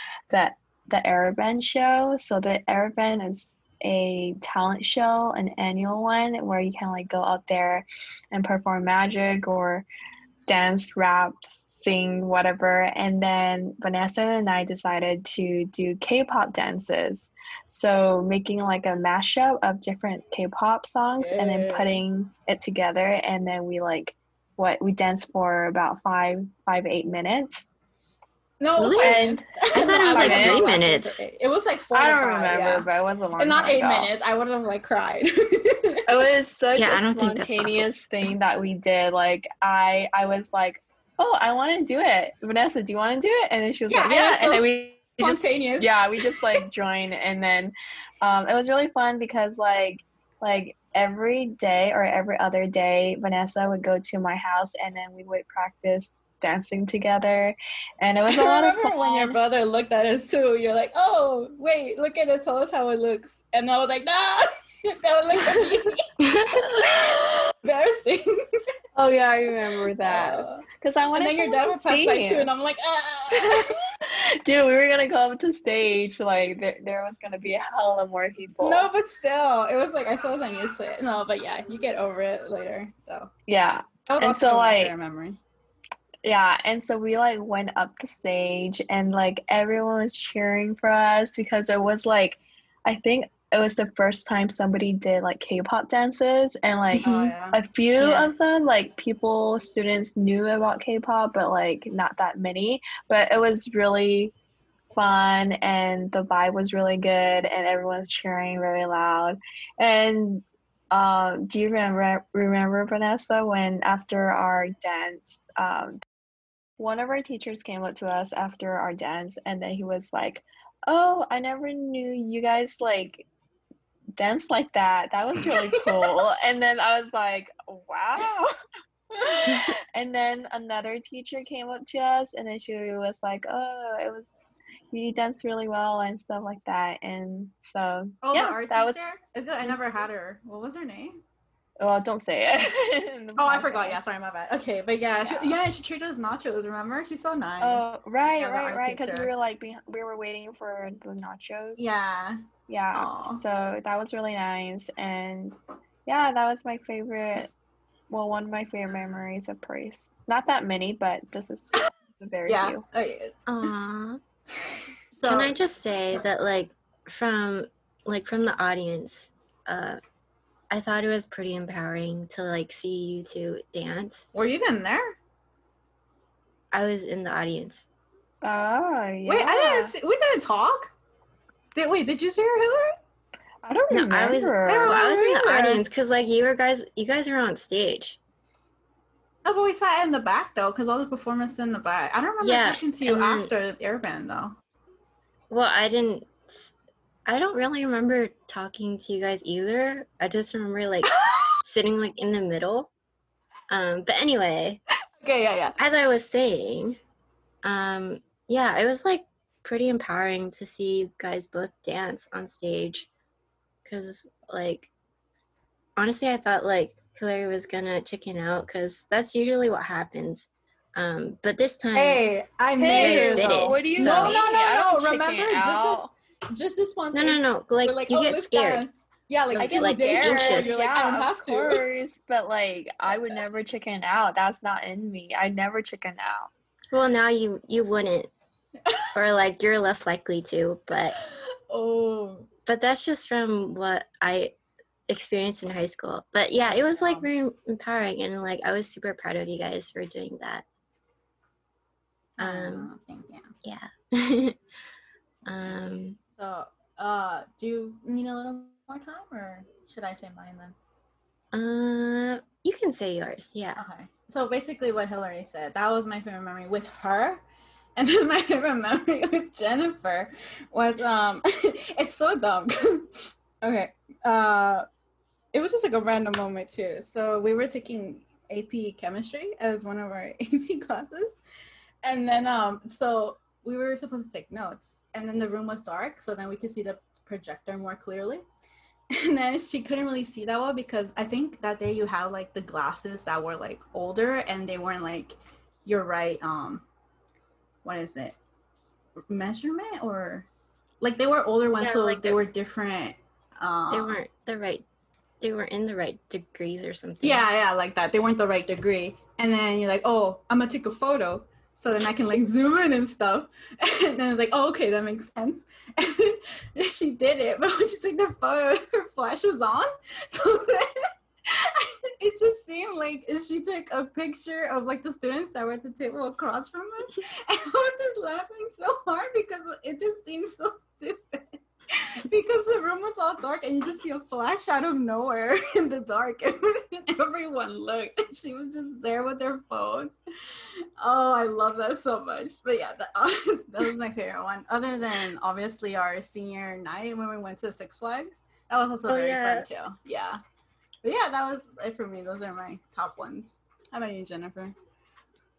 the the Airband show. So the Airband is a talent show, an annual one where you can like go out there and perform magic or dance, rap, sing, whatever. And then Vanessa and I decided to do K-pop dances. So making like a mashup of different K-pop songs and then putting it together and then we like what we danced for about five five eight minutes. No, it was Really? And- I thought it was like three don't know, last minutes. It was like four. I don't five, remember, yeah. but it was a long And not time eight ago. minutes. I would have like cried. It was such Yeah, a I don't think that's spontaneous thing that we did. Like I I was like, oh, I want to do it. Vanessa, do you want to do it? And then she was Yeah, like, yeah. was And so then we just Spontaneous. yeah we just like joined and then um, it was really fun because like like every day or every other day vanessa would go to my house and then we would practice dancing together and it was a lot of fun when your brother looked at us too. You're like, "Oh, wait, look at it. Tell us how it looks." And I was like, "Nah, don't look at me." Embarrassing. oh yeah i remember that Uh, because i and wanted then your dad would pass by too, and I'm like, "Ah." dude we were gonna go up to stage like there, there was gonna be a hell of more people no, but still, it was like I still wasn't used to it. No, but yeah, you get over it later. So yeah that was And so, like- memory. Yeah, and so we like went up the stage and like everyone was cheering for us because it was like I think it was the first time somebody did like K-pop dances and like Oh yeah. a few Yeah. of them like people students knew about K-pop but like not that many but it was really fun and the vibe was really good and everyone's cheering very loud and um, do you remember remember Vanessa when after our dance um, one of our teachers came up to us after our dance and then he was like oh I never knew you guys like dance like that that was really cool and then I was like wow and then another teacher came up to us and then she was like oh it was he danced really well and stuff like that. And so oh, yeah, that was. I never had mm-hmm. her. What was her name? Well, don't say it. oh, I forgot. Yeah, sorry, my bad. Okay, but yeah, yeah, she, yeah, she treated us nachos. Remember? She's so nice. Oh, right, yeah, right, right. Because we were like, we, we were waiting for the nachos. Yeah. Yeah. Aww. So that was really nice, and yeah, that was my favorite. Well, one of my favorite memories of Preuss. Not that many, but this is very yeah. few. Aww. So, Can I just say that, like, from like from the audience, uh, I thought it was pretty empowering to like see you two dance. Were you even there? I was in the audience. Oh, yeah. Wait, I didn't see, we didn't talk. Did wait? Did you see her, Hillary? I don't know. I was, I, well, I was in the audience because like you were guys, you guys were on stage. Oh, I've always sat in the back though, because all the performance in the back. I don't remember yeah, talking to you after Airband though. Well, I didn't I don't really remember talking to you guys either. I just remember like sitting like in the middle. Um, but anyway. Okay, yeah, yeah. As I was saying, um, yeah, it was like pretty empowering to see guys both dance on stage. Cause like honestly I thought like Hillary was gonna chicken out because that's usually what happens. Um, but this time, hey, I made hey, it. What do you so, No, no, no, no. Remember, just just this one. No, no, no. Like, like you oh, get scared. Dance. Yeah, like I get like anxious. You're like, yeah, I don't have of to. course, but like I would never chicken out. That's not in me. I never chicken out. Well, now you you wouldn't, or like you're less likely to. But oh, but that's just from what I experienced in high school. But yeah, it was like very empowering, and like I was super proud of you guys for doing that. Um, oh, thank you. Yeah. um so, uh, do you need a little more time, or should I say mine then? Uh, you can say yours. Yeah. Okay. So basically, what Hillary said that was my favorite memory with her, and then my favorite memory with Jennifer was um, it's so dumb. okay. Uh, it was just like a random moment too. So we were taking AP chemistry as one of our AP classes, and then um, so we were supposed to take notes and then the room was dark so then we could see the projector more clearly. And then she couldn't really see that well because i think that day you had like the glasses that were like older and they weren't like your right um what is it? Measurement or like they were older ones yeah, so like they were different um they weren't the right they were in the right degrees or something. Yeah yeah like that. They weren't the right degree. And then you're like oh i'm gonna take a photo so then I can like zoom in and stuff. And then it's like, oh, okay, that makes sense. And she did it, but when she took the photo, her flash was on. So then it just seemed like she took a picture of like the students that were at the table across from us. And I was just laughing so hard because it just seemed so stupid. because the room was all dark and you just see a flash out of nowhere in the dark. And everyone looked. And she was just there with her phone. Oh i love that so much. But yeah that, uh, that was my favorite one. Other than obviously our senior night when we went to six flags that was also oh, very yeah. fun too. Yeah. But yeah that was it for me. Those are my top ones. How about you jennifer?